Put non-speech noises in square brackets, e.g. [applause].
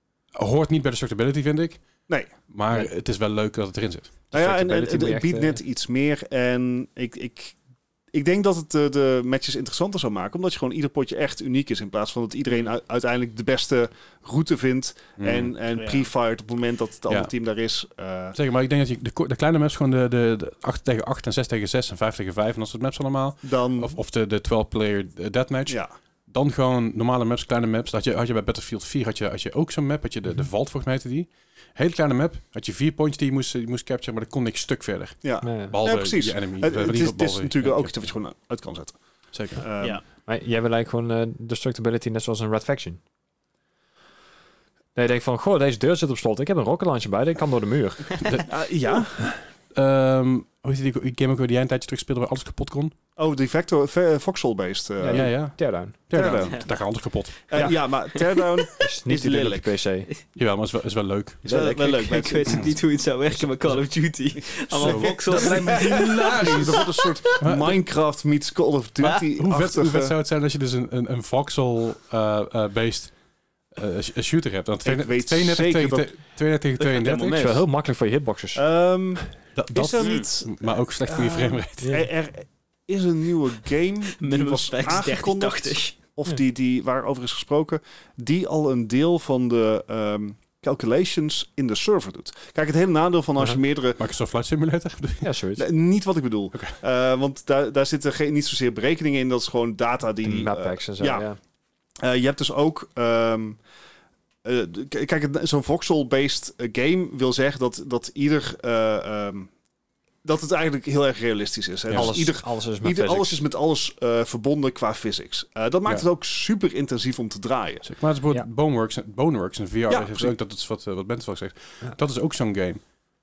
Hoort niet bij de destructibility, vind ik. Nee. Maar Nee. het is wel leuk dat het erin zit. Nou ja, en, en- Destructibility en moet het je biedt echt, eh. net iets meer. En ik, ik, ik denk dat het de, de matches interessanter zou maken. Omdat je gewoon ieder potje echt uniek is. In plaats van dat iedereen u- uiteindelijk de beste route vindt. En, en Ja. pre-fired op het moment dat het andere Hmm. Ja. team daar is. eh, Zeg maar, ik denk dat je de, ko- de kleine maps, gewoon de, de, de 8 tegen 8 en 6 tegen 6 en 5 tegen 5 en dat soort maps allemaal. dan... Of, of de, de 12-player deathmatch. ja. Dan gewoon normale maps, kleine maps. Dat je, had je bij Battlefield 4 had je, had je ook zo'n map, had je de, de Vault volgens mij heette die. Hele kleine map, had je vier pointjes die je moest, die je moest capturen, maar dat kon niks stuk verder. ja. Nee. Behalve Ja, precies. je enemy. Het, Eh, het die is, wat het is ballen- natuurlijk ja, ja, ook iets wat je gewoon uit kan zetten. Zeker. Ehm, Ja. Maar jij wil eigenlijk gewoon eh, destructibility net zoals een Red Faction. Nee, je denkt van, goh, deze deur zit op slot. Ik heb een rocket launcher bij, die kan door [laughs] de eh, muur. Ah, ja. ehm, hoe heet die die game ook weer die jij een tijdje terug speelde waar alles kapot kon? Oh, die Vector, ve- voxel-based. eh, Ja, ja, ja. Teardown. Teardown. Teardown. Daar gaat alles kapot. eh, Ja. ja, maar Teardown Is niet Is te doen op je PC. Jawel, maar is wel, is wel leuk. Is wel, wel leuk, maar [laughs] ik weet niet hoe het zou werken met Call of Duty. [laughs] Allemaal voxels. [laughs] [laughs] hilarisch. Dat wordt een soort [laughs] Maar- Minecraft meets Call of Duty. Hoe vet, hoe vet zou het zijn als je dus een, een, eh, een voxel-based eh, shooter hebt? Dan Ik 32 weet tegen, zeker te- 32 tegen helemaal 32. Het is wel heel makkelijk voor je hitboxers. Ehm, Dat, is dat, er niet... maar ook slecht voor je Eh, framerate. Er, er is een nieuwe [laughs] game die Minimum was specs 3080. aangekondigd. Of die, die waarover is gesproken. Die al een deel van de ehm, calculations in de server doet. Kijk, het hele nadeel van als je Aha. meerdere... Microsoft Flight Simulator? Ja, zoiets. Nee, Niet wat ik bedoel. Oké. Eh, want daar, daar zitten geen, niet zozeer berekeningen in. Dat is gewoon data die... Die map eh, packs en zo, ja. ja. eh, je hebt dus ook. ehm, eh, k- kijk, het- zo'n voxel-based eh, game wil zeggen dat, dat ieder. eh, ehm, dat het eigenlijk heel erg realistisch is. Hè? Ja. Dus Alles, ieder, alles is met ieder, physics. alles is met alles eh, verbonden qua physics. Eh, dat maakt Ja. het ook super intensief om te draaien. [laughs] Zeg maar het is bijvoorbeeld Boneworks, Boneworks en VR. dat is precies. ook, dat is wat, eh, wat Bent wel zegt. Ja. Dat is ook zo'n game.